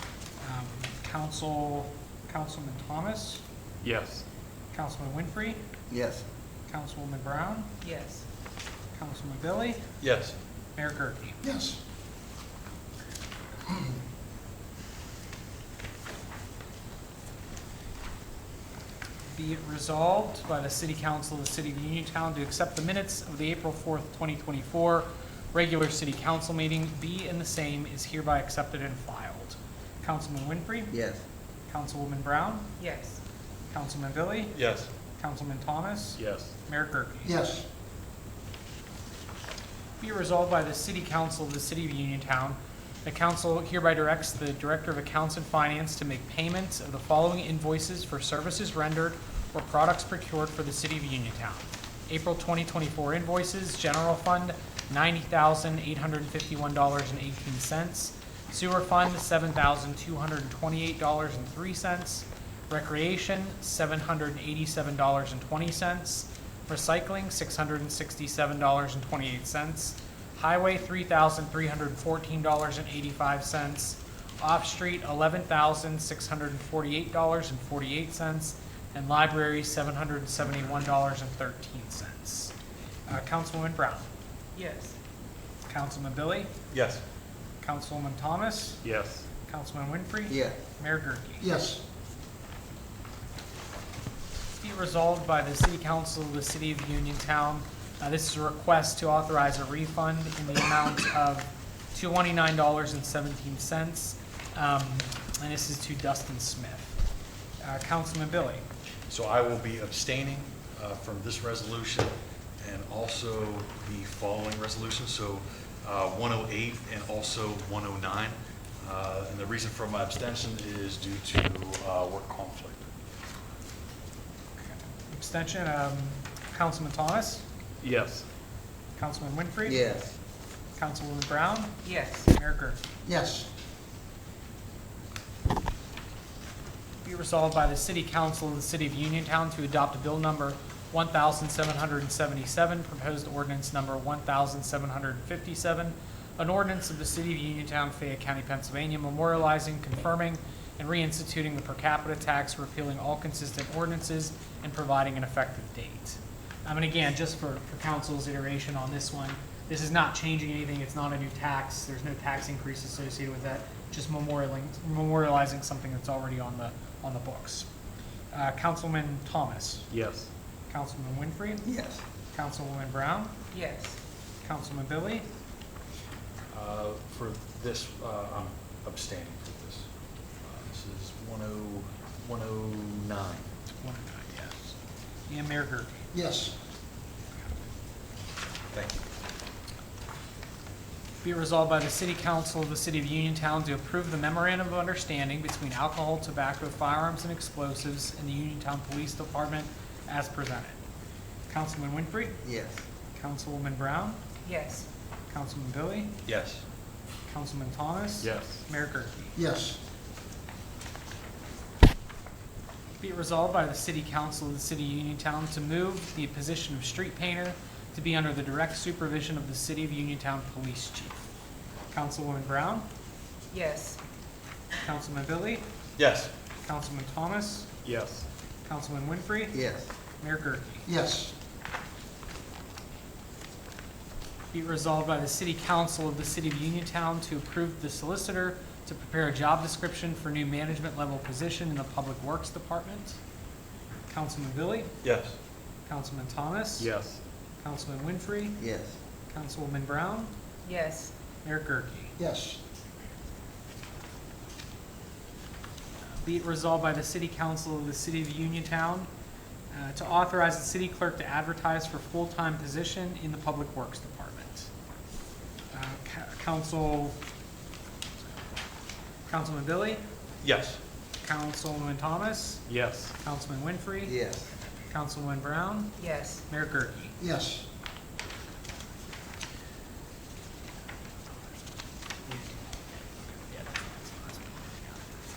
Um, Council, Councilman Thomas, Yes. Councilman Winfrey, Yes. Councilwoman Brown, Yes. Councilman Billy, Yes. Mayor Gurke. Yes. Be it resolved by the City Council of the City of Uniontown to accept the minutes of the April 4th, 2024 regular City Council meeting. Be and the same is hereby accepted and filed. Councilman Winfrey? Yes. Councilwoman Brown? Yes. Councilman Billy? Yes. Councilman Thomas? Yes. Mayor Gurke? Yes. Be resolved by the City Council of the City of Uniontown. The council hereby directs the Director of Accounts and Finance to make payments of the following invoices for services rendered or products procured for the City of Uniontown. April 2024 invoices, General Fund, $90,851.18. Sewer Fund, $7,228.03. Recreation, $787.20. Recycling, six hundred and sixty-seven dollars and twenty-eight cents. Highway, three thousand three hundred and fourteen dollars and eighty-five cents. Off-street, eleven thousand six hundred and forty-eight dollars and forty-eight cents. And library, seven hundred and seventy-one dollars and thirteen cents. Uh, Councilwoman Brown, Yes. Councilman Billy, Yes. Councilwoman Thomas, Yes. Councilman Winfrey. Yeah. Mayor Gurke. Yes. Be resolved by the City Council of the City of Uniontown. Uh, This is a request to authorize a refund in the amount of $229.17. Um, And this is to Dustin Smith. Uh, Councilman Billy? So I will be abstaining uh, from this resolution and also the following resolutions, so uh, 108 and also 109. Uh, And the reason for my abstention is due to uh, work conflict. Abstention, um, Councilman Thomas? Yes. Councilman Winfrey? Yes. Councilwoman Brown? Yes. Mayor Gurke? Yes. Be resolved by the City Council of the City of Uniontown to adopt a Bill Number 1,777, Proposed Ordinance Number 1,757, an ordinance of the City of Uniontown, Fayette County, Pennsylvania, memorializing, confirming, and reinstituting the per capita tax, repealing all consistent ordinances, and providing an effective date. Um, And again, just for for council's iteration on this one, this is not changing anything, it's not a new tax, there's no tax increase associated with that, just memorialing, memorializing something that's already on the, on the books. Uh, Councilman Thomas, Yes. Councilman Winfrey, Yes. Councilwoman Brown, Yes. Councilman Billy, Uh, For this, uh, I'm abstaining for this. Uh, This is oh, 10 109. one and nine, yes, and Mayor Gerke. Yes. Thank you. Be it resolved by the City Council of the City of Uniontown to approve the memorandum of understanding between alcohol, tobacco, firearms, and explosives and the Uniontown Police Department as presented. Councilman Winfrey, Yes. Councilwoman Brown, Yes. Councilman Billy, Yes. Councilman Thomas. Yes. Mayor Gurke. Yes. Be it resolved by the City Council of the City of Uniontown to move the position of street painter to be under the direct supervision of the City of Uniontown Police Chief. Councilwoman Brown, Yes. Councilman Billy, Yes. Councilman Thomas, Yes. Councilman Winfrey, Yes. Mayor Gurke. Yes. Be it resolved by the City Council of the City of Uniontown to approve the solicitor to prepare a job description for new management level position in the Public Works Department. Councilman Billy, Yes. Councilman Thomas. Yes. Councilman Winfrey, Yes. Councilwoman Brown, Yes. Mayor Gurke. Yes. Be it resolved by the City Council of the City of Uniontown uh, to authorize the city clerk to advertise for full-time position in the Public Works Department. Uh, Ca- Council, Councilman Billy, Yes. Councilwoman Thomas, Yes. Councilman Winfrey, Yes. Councilwoman Brown, Yes. Mayor Gurke. Yes.